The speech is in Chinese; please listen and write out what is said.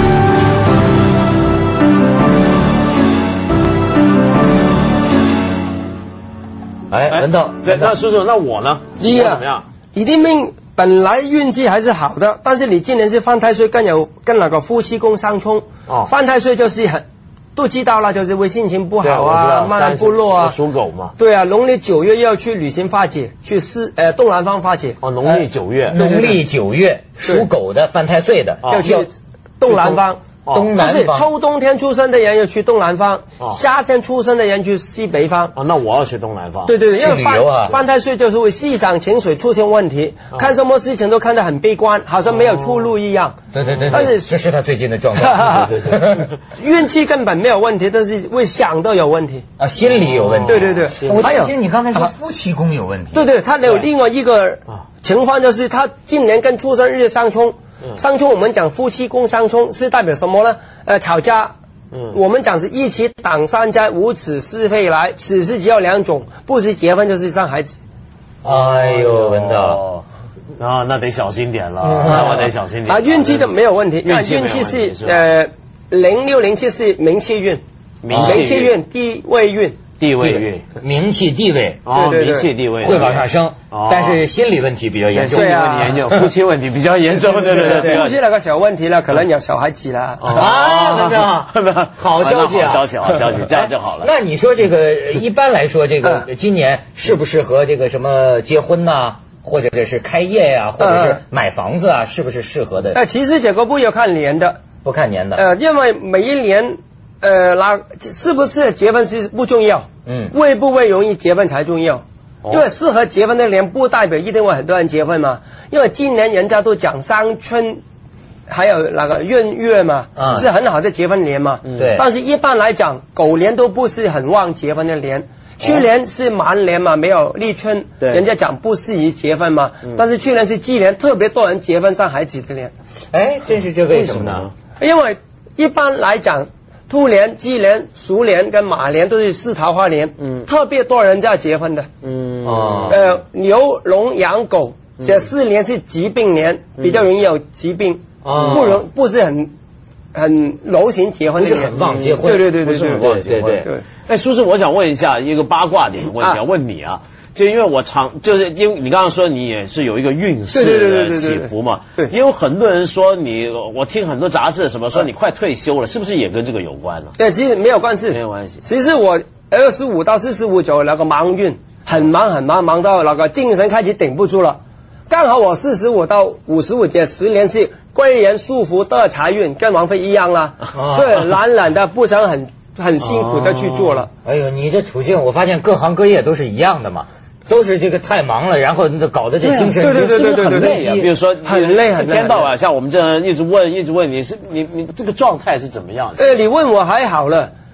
哎，文道，对，文道那叔叔，那我呢？一啊我怎么样？你的命本来运气还是好的，但是你今年是犯太岁，跟有跟那个夫妻宫相冲。哦犯太岁就是很都知道了，就是会心情不好啊，慢漫慢然不落啊。属狗嘛。对啊，农历九月要去旅行化解，去西呃东南方化解，哦，农历九月，农历九月呃对属狗的犯太岁的，哦要去东南方。哦东就南是方。秋冬天出生的人要去东南方，哦夏天出生的人去西北方。哦，那我要去东南方。对对对，因去旅为犯游啊犯太岁就是会思想情绪出现问题，看什么事情都看得很悲观，好像没有出路一样。对对对，对但是这是他最近的状 况。对对对对运气根本没有问题，但是会想都有问题。啊，心理有问题。对对对我还有听你刚才说啊夫妻宫有问题。对对，他有另外一个啊情况，就是他今年跟出生日相冲嗯。相冲，我们讲夫妻宫相冲是代表什么呢？呃，吵架。嗯我们讲是一起挡三灾，无耻是非来。此事只有两种，不是结婚就是生孩子。哎呦，文道，哦。啊，那得小心点了，嗯那我得小心点。啊，运气的没有问题，运气没有运气问题是是吧呃零六零七是名气运，名名气气运、运地位运。地位运，名气地位哦，对对名哦对气地位会往上升哦，但是心理问题比较严严重重。对啊问题严重，夫妻问题比较严重，对对对，夫妻那个小问题了，可能有小孩子了。哦啊等等啊好消息啊！好消息好消息这样就好了那你说这个一般来说，这个嗯今年适不适合这个什么结婚呐、或者是开业呀、或者是嗯买房子啊，是不是适合的？呃，其实这个不要看脸的，不看年的，呃，因为每一年，呃，那是不是结婚是不重要，嗯，会不会容易结婚才重要。哦因为适合结婚的年不代表一定会很多人结婚嘛，因为今年人家都讲三春，还有那个闰月嘛，嗯是很好的结婚年嘛。啊嗯对。但是一般来讲，狗年都不是很旺结婚的年。去年是蛮年嘛，没有立春，哦对人家讲不适宜结婚嘛。嗯但是去年是鸡年，特别多人结婚生孩子的年。哎，真是这为什么呢？因为一般来讲，兔年、鸡年、鼠年跟马年都是四桃花年，嗯特别多人在结婚的。嗯哦嗯呃，牛、龙、羊、狗这四年是疾病年，嗯比较容易有疾病，哦不容不是很很流行结婚不的是年，很旺结婚，对对对不对是对很对旺结婚，对对哎，叔叔，我想问一下一个八卦点的问题，啊，啊问你啊，就因为我常就是因为你刚刚说你也是有一个运势对对对对的对对起对伏嘛，对啊也有很多人说你，我听很多杂志什么说你快退休了，是不是也跟这个有关呢？对，其实没有关系，没有关系其实我二十五到四十五左右那个忙运，很忙很忙，忙到那个精神开始顶不住了。刚好我四十五到五十五这十年是贵人束缚的财运，跟王菲一样啦啊，所以懒懒的不想很很辛苦的去做了。哎呦，你这处境，我发现各行各业都是一样的嘛，都是这个太忙了，然后你搞得这精神对对对对对很对对累对呀对啊比如说很累很累一天到晚像我们这样一直问一直问你是你你这个状态是怎么样的？呃，你问我还好了，